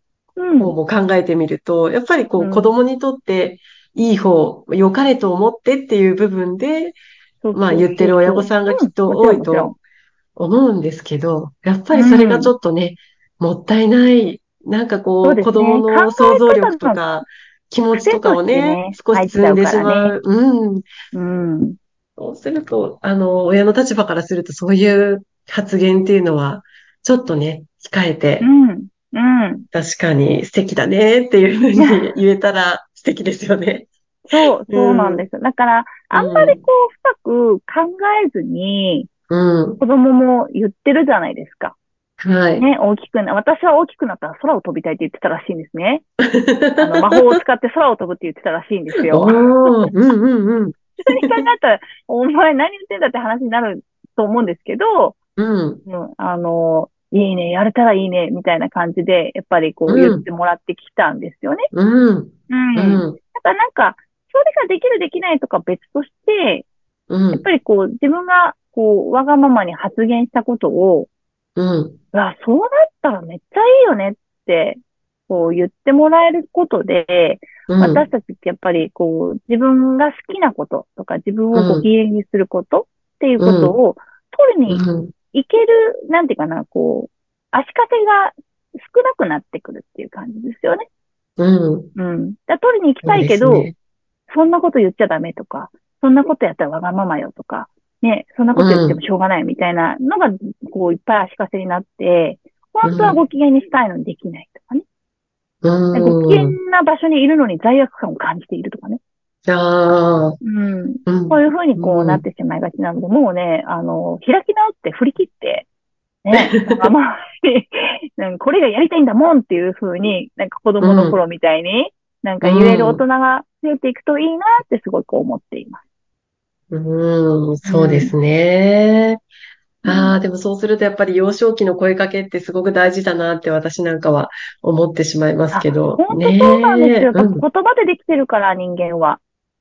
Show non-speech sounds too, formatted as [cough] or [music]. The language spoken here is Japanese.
うん。方も考えてみると、やっぱりこううん子供にとっていい方、良かれと思ってっていう部分で、そうそうまあ言ってる親御さんがきっと多いと。思うんですけど、やっぱりそれがちょっとね、もったいない。なんかこそうう、ですね子供の想像力とか気持ちとかをね、癖と少してねし積んでしまう。うん。うんうんうんそうすると、あの、親の立場からするとそういう発言っていうのは、ちょっとね、控えて、うん。うん。確かに素敵だねってい [laughs] うふうに言えたら素敵ですよね。そう、そうなんです。だから、あんまりこう、深く考えずに、うん。子供も言ってるじゃないですか。はい。ね、大きくな、私は大きくなったら空を飛びたいって言ってたらしいんですね。あの、魔法を使って空を飛ぶって言ってたらしいんですよ。おー、うんうんうん。普通に考えたら、お前何言ってんだって話になると思うんですけど、うん。うん、あの、いいね、やれたらいいね、みたいな感じで、やっぱりこううん言ってもらってきたんですよね。うん。うん。うだん。からなんか、それができるできないとか別として、うやんっ。ぱりこう自分がこうわがままに発言したことを、うん。うわ、そうだったらめっちゃいいよねって、こう言ってもらえることで、うん。私たちってやっぱりこう自分が好きなこととか自分をご機嫌にすることっていうことを取りにうん。いける、なんていうかな、こう、足かせが少なくなってくるっていう感じですよね。うん。うん。だから取りに行きたいけど、そ,、そうですねんなこと言っちゃダメとか、そんなことやったらわがままよとか、ね、そんなこと言ってもしょうがないみたいなのが、こう、いっぱい足かせになって、本当はご機嫌にしたいのにできないとかね。うご機嫌ん。な場所にいるのに罪悪感を感じているとかね。ああ。うん。うんこういうふうにこううんなってしまいがちなので、もうね、あの、開き直って振り切って、 [laughs] ね、なんかまあ、 [laughs] なんかこれがやりたいんだもんっていうふうに、なんか子供の頃みたいに、なんか言える大人が増えていくといいなってすごく思っています。うん。そうですね。ああ、でもそうするとやっぱり幼少期の声かけってすごく大事だなって私なんかは思ってしまいますけど。本当そうなんですよ。ねえうん言葉でできてるから、人間は。